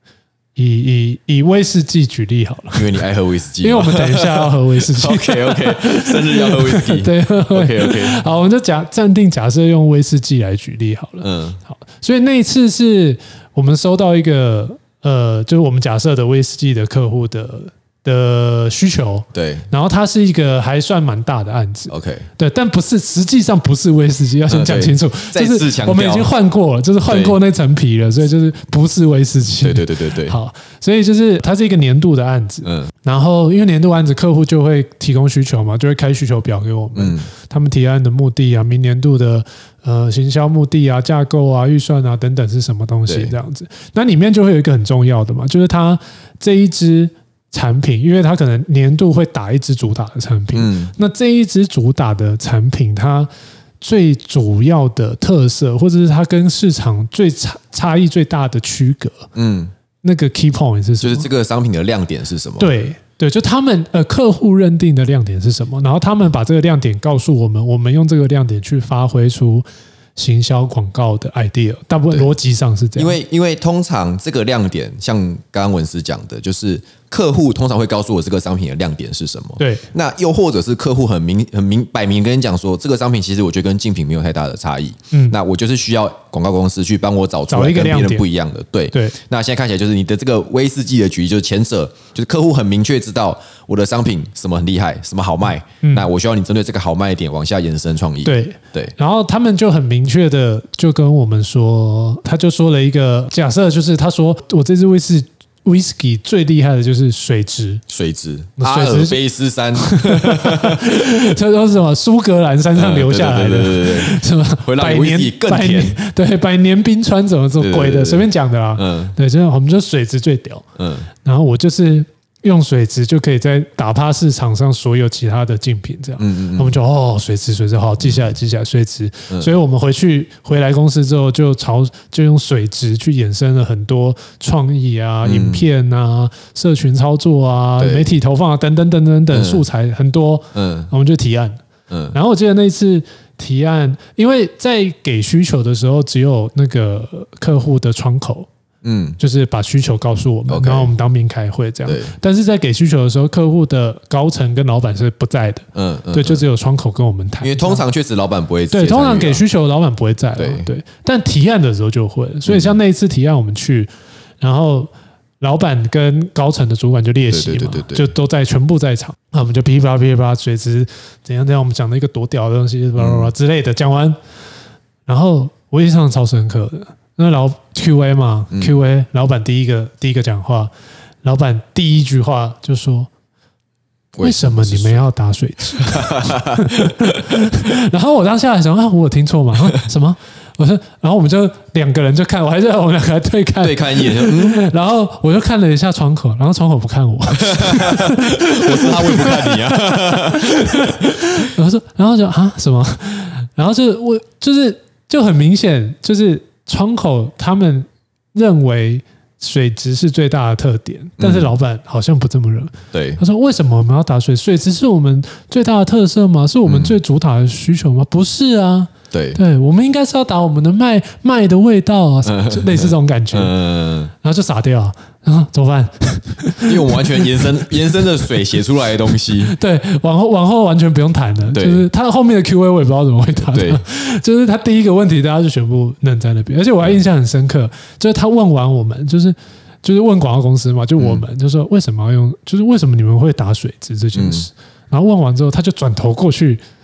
以以以威士忌举例好了，因为你爱喝威士忌 嘛，因为我们等一下要喝威士忌。OK OK，生日要喝威士忌，对 OK OK，好，我们就假暂定假设用威士忌来举例好了。嗯好，所以那一次是我们收到一个呃，就是我们假设的威士忌的客户的的需求，对然后它是一个还算蛮大的案子， OK，对，但不是实际上不是威士忌，要先嗯讲对清楚，再就次是强我们已调经换过了，就是换对过那层皮了，所以就是不是威士忌，对对对对对，好，所以就是它是一个年度的案子，嗯然后因为年度案子客户就会提供需求嘛，就会开需求表给我们，嗯他们提案的目的啊，明年度的呃行销目的啊、架构啊、预算啊等等是什么东西对这样子。那里面就会有一个很重要的嘛，就是它这一支产品，因为它可能年度会打一支主打的产品，嗯那这一支主打的产品它。最主要的特色，或者是它跟市场最差差异最大的区隔，嗯，那个 key point 是什就么？是这个商品的亮点是什么？，对对，就他们呃客户认定的亮点是什么，然后他们把这个亮点告诉我们，我们用这个亮点去发挥出行销广告的 idea，大部分对逻辑上是这因样。为因为通常这个亮点，像刚刚文思讲的，就是客户通常会告诉我这个商品的亮点是什么。对那又或者是客户很明很明摆明跟你讲说，这个商品其实我觉得跟竞品没有太大的差异。嗯那我就是需要广告公司去帮我找出找来一个跟别亮人点不一样的。对对那现在看起来就是你的这个威士忌的举例，就是前者就是客户很明确知道我的商品什么很厉害，什么好卖。那我需要你针对这个好卖点往下延伸创意。嗯对，对然后他们就很明确的就跟我们说，他就说了一个假设，就是他说我这支威士 whisky 最厉害的就是水质， 水质水阿质尔是卑斯 山他说是什么苏格兰山上留下来嗯对对的。对对对什么会让百你威士年忌更百甜年对，百年冰川怎么怎么对对鬼对的，对随便讲的啦。嗯对，真的，我们就水质最屌。嗯，然后我就是用水质就可以在打趴市场上所有其他的竞品，这样，嗯嗯我们就哦，水质水质好，记下来记下来水质，所以我们回去回来公司之后，就朝就用水质去衍生了很多创意啊、影片啊、社群操作啊、对媒体投放啊等等等等等嗯素材很多，嗯我们就提案。嗯然后我记得那一次提案，因为在给需求的时候，只有那个客户的窗口，嗯，就是把需求告诉我们， OK 然后我们当面开会这样对。但是在给需求的时候，客户的高层跟老板是不在的，嗯嗯，对，就只有窗口跟我们谈。因为通常确实老板不会直接对，通参常与给啊需求的老板不会在啦，对对。但提案的时候就会，所以像那一次提案，我们去，然后老板跟高层的主管就列席嘛，对对对对对就都在全部在场，那我们就噼里啪啦噼里啪啦，随之怎样怎样，我们讲嗯了一个多屌的东西，巴拉巴拉之类的，讲完，然后我印象超深刻的。那老 Q&A 嘛、q 嗯 a 老板第一个第一个讲话，老板第一句话就说：“为什么你们要打水池？” 然后我当下想啊，我有听错吗？啊什么？我说，然后我们就两个人就看，我还是我们两个人对看，对看一眼？嗯，然后我就看了一下窗口，然后窗口不看我， 我是他，我也不看你啊。然后说，然后就啊什么，然后就是我就是就很明显，就是窗口他们认为水质是最大的特嗯点，但是老板好像不这么认。对他说：“为什么我们要打水？水质是我们最大的特色吗？是我嗯们最主打的需求吗？不是啊，对，对我们应该是要打我们的麦麦的味道 啊，什么就类似这种感觉。”嗯，然后就傻掉，然后 怎么办？因为我们完全延伸 延伸的水写出来的东西，对，往后往后完全不用谈了，就对是他后面的 Q&A 我也不知道怎么回答对他， 就是他第一个问题大家就全部愣在那边，而且我还印象很深刻，就是他问完我们，就是就是问广告公司嘛，就我嗯们、就说为什么要用，就是为什么你们会打水质这件嗯事，然后问完之后他就转头过去